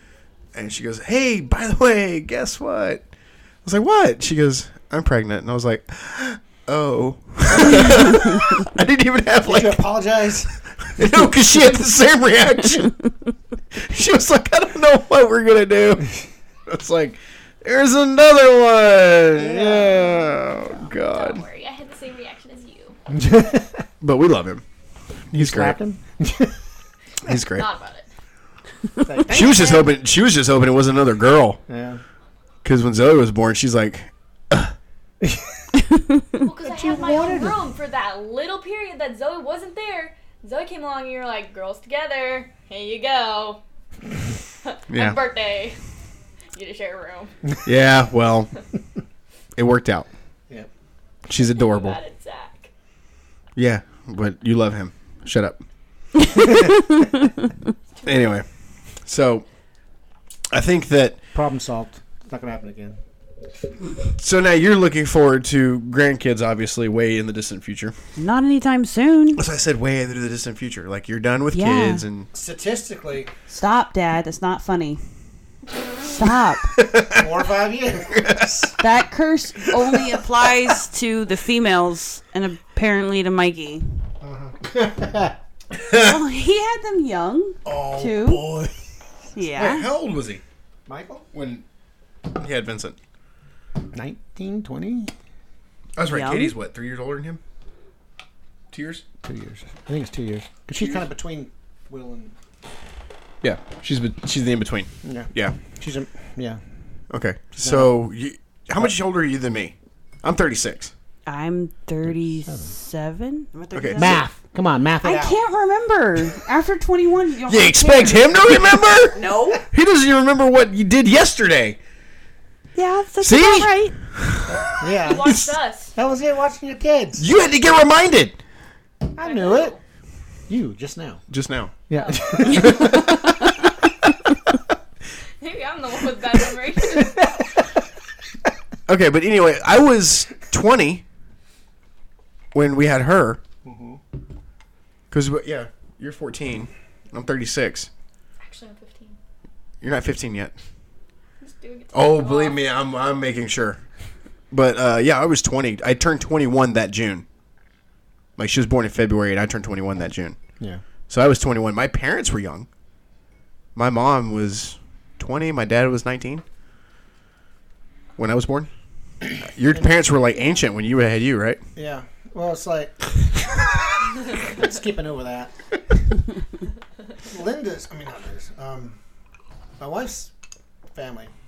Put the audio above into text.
and she goes, "Hey, by the way, guess what?" I was like, "What?" She goes, "I'm pregnant," and I was like, "Oh." I didn't even have Did like you apologize? no, because she had the same reaction. she was like, I don't know what we're gonna do. It's like, there's another one. Yeah. Oh Don't God. worry, I had the same reaction as you. But we love him. He's great. Slapped him? He's great. Not about it. She was just hoping. She was just hoping it was another girl. Yeah. Because when Zoe was born, she's like, Well, because I had my own room for that little period that Zoe wasn't there. Zoe came along and you were like, girls together, here you go. Yeah. Happy birthday. You to share a room. Yeah, well, it worked out. Yeah. She's adorable. That is Zach. Yeah, but you love him. Shut up. anyway, so I think that Problem solved. It's not gonna happen again. So now you're looking forward to grandkids, obviously, way in the distant future. Not anytime soon. So I said way into the distant future. Like you're done with Yeah. kids and Statistically, Stop, Dad. That's not funny. Stop. four or five years. that curse only applies to the females and apparently to Mikey. well, he had them young, oh Two. boy. yeah. How old was he Michael, when he had Vincent? nineteen, twenty, I was right. Young. Katie's what? Three years older than him. Two years. two years. I think it's two years. 'Cause she's kind of between Will and Yeah, she's be- she's the in between. yeah. Yeah. She's a yeah. Okay. So you, how much older are you than me? I'm 36. I'm 37. Am I 37? Math. Come on, math. I can't remember. After 21, you, don't You expect care. him to remember? No. He doesn't even remember what you did yesterday. Yeah, that's See? about right. Yeah. Watched us. That was it. Watching your kids. You had to get reminded I knew it. You just now. just now. Yeah. Maybe I'm the one with bad memory. Okay, but anyway, I was 20 when we had her. Because, yeah, you're 14. I'm 36. Actually, I'm 15. You're not 15 yet. I'm just doing it. to Oh, piss you believe off. me, I'm, I'm making sure. But, uh, yeah, I was 20. I turned 21 that June. Like, she was born in February, and I turned 21 that June. yeah. So I was 21. My parents were young. My mom was 20. My dad was 19 when I was born. Your parents were like ancient when you had you, right? Yeah. Well, it's like skipping over that. Linda's. I mean, not Linda's. Um, my wife's family,